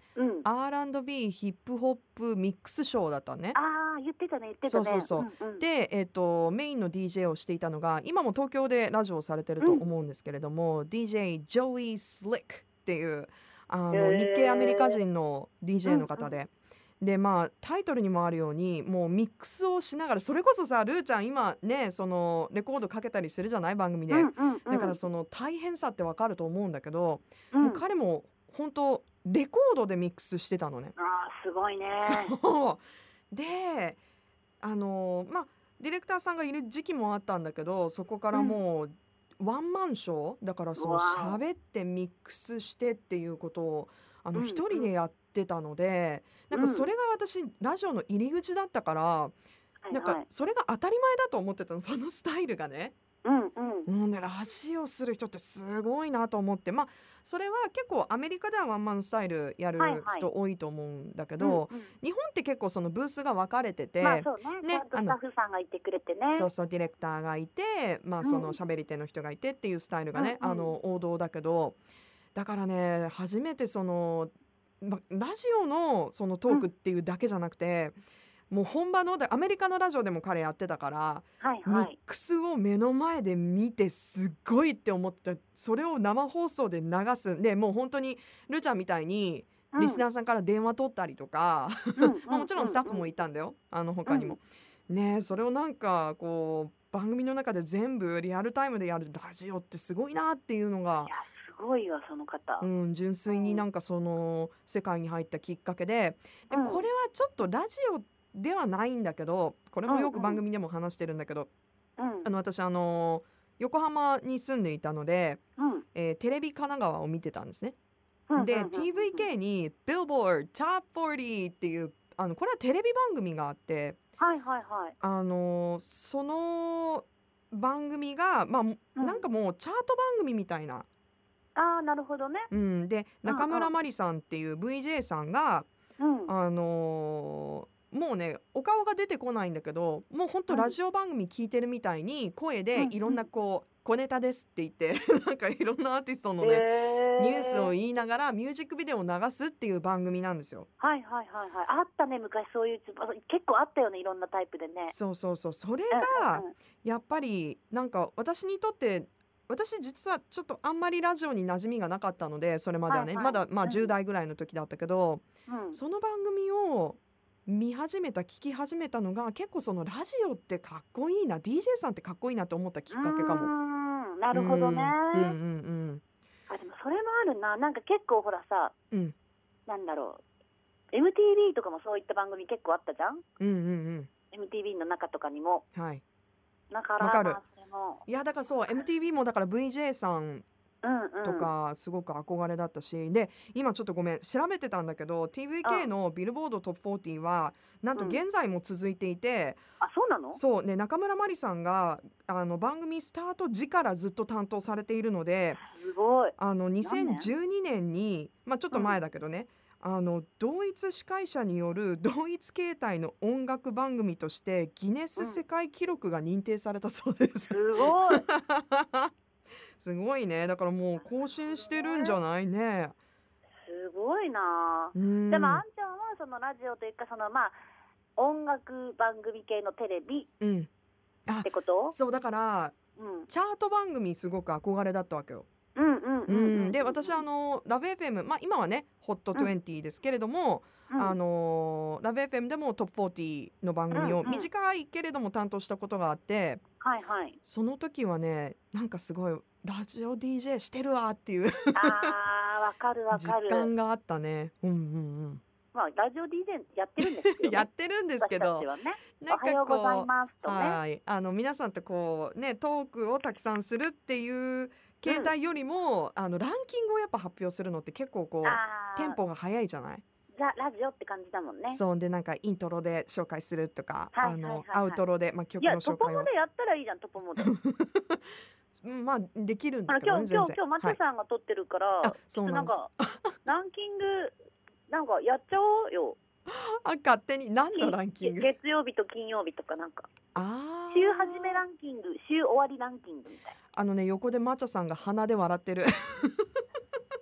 うんあ R&B ヒップホップミックスショーだったね。あー言ってたね言ってたねそうそうそうんうんで、えっとメインの DJ をしていたのが今も東京でラジオをされてるとうん思うんですけれども、DJ ジョイ・スリックっていうあの、へー日系アメリカ人の DJ の方うんで。でまあ、タイトルにもあるようにもうミックスをしながらそれこそさルーちゃん今ねそのレコードかけたりするじゃない番組で、うんうんうんだからその大変さってわかると思うんだけど、うんもう彼も本当レコードでミックスしてたのね。あーすごいねそうであのまあディレクターさんがいる時期もあったんだけどそこからもう、ワンマンショーだからそのわあ喋ってミックスしてっていうことをあのうんうん一人でやってたので、なんかそれが私ラジオの入り口だったから、はいなんはかいそれが当たり前だと思ってたのそのスタイルがね。うんうんもうねラジオする人ってすごいなと思ってまあそれは結構アメリカではワンマンスタイルやるはいはい人多いと思うんだけど、うんうん日本って結構そのブースが分かれてて、まあそうねねちゃんとスタッフさんがいてくれてねそうそうディレクターがいて、まあ、うんその喋り手の人がいてっていうスタイルがね、うんうんあの王道だけどだからね初めてその、ま、ラジオのそのトークっていうだけじゃなくて、もう本場のでアメリカのラジオでも彼やってたから、はいミはッいクスを目の前で見てすっごいって思ってそれを生放送で流すんでもう本当にルーちゃんみたいにリスナーさんから電話取ったりとか。まあ、もちろんスタッフもいいたんだよ、あの他にも。ねえそれをなんかこう番組の中で全部リアルタイムでやるラジオってすごいなっていうのが、やすごいわその方うん、純粋になんかその世界に入ったきっかけででうんこれはちょっとラジオではないんだけどこれもようんうくん番組でも話してるんだけどうんあの私あの横浜に住んでいたので、うんえーテレビ神奈川を見てたんですね。うんでうんうん TVK に「Billboard Top 40」っていうあのこれはテレビ番組があって。はいはいはいあのーその番組が、まあ、もうんなんかもうチャート番組みたいな、ああなるほどねうん、でうんうん中村まりさんっていう VJ さんが、うんあのーもうねお顔が出てこないんだけどもうほんとうんラジオ番組聞いてるみたいに声うんでうんいろんなこう小ネタですって言って なんかいろんなアーティストのねへニュースをはい言いながらミュージックビデオを流すっていう番組なんですよ。はいはいはいあったね昔そういうつ結構あったよねいろんなタイプでねそうそうそうそれうんがうんうんやっぱりなんか私にとって私実はちょっとあんまりラジオに馴染みがなかったのでそれまではね、はいはいまだまあうん10代ぐらいの時だったけど、うんその番組を見始めた聞き始めたのが結構そのラジオってかっこいいな DJ さんってかっこいいなと思ったきっかけかうも。ーんなるほどねうんうんあでもそれもあるななんか結構ほらさうんうんなんだろう MTV とかもそういった番組結構あったじゃんうんうん MTV の中とかにもうんはい。だからわかるまあそれもいやだからそう MTV もだから VJ さんうんうんとかすごく憧れだったし、で今ちょっとごめん調べてたんだけど TVK のビルボードトップ40はなんとうん現在も続いていて、あそうなのそうね中村まりさんがあの番組スタート時からずっと担当されているのですごいあの年2012年にまあちょっと前だけどね、あの同一司会者による同一形態の音楽番組としてギネス世界記録が認定されたそうです す。ごいすごいねだからもう更新してるんじゃないね。すごいなうんでもあんちゃんはそのラジオというかそのまあ音楽番組系のテレビうん、ってことそうだからうんチャート番組すごく憧れだったわけよ。うんううんうんうんうんん、で私あのラブ FM、まあ、今はねホット20ですけれども、うんあのラブ FM でもトップ40の番組をうんうん短いけれども担当したことがあってはいはいその時はねなんかすごいラジオ DJ してるわっていうあーわかるわ実かる感があったね。うんうんまあラジオ DJ やってるんですようねん、 やってるんですけ私たどちはねなんおはよかうござこいうますとねはい、あの皆さんとこうねトークをたくさんするっていう形態よりも、あのランキングをやっぱ発表するのって結構こうあーテンポが早いじゃない。ザ・ラジオって感じだもんね。そうでなんかイントロで紹介するとか、はあいはいはいのはいアウトロでまあ曲いや、のト紹ポ介モをでやったらいいじゃん、トポモ で。うんまあできるんほらだ、けど今ね日、全今日、然今日、マッチョさんが撮ってるから、はい、あそうななんんですか、ランキング、なんかやっちゃおうよ。あ勝手に何のランキング月曜日と金曜日とか、なんか、あー週始めランキング、週終わりランキングみた いあのね横でマチャさんが鼻で笑 ってるな。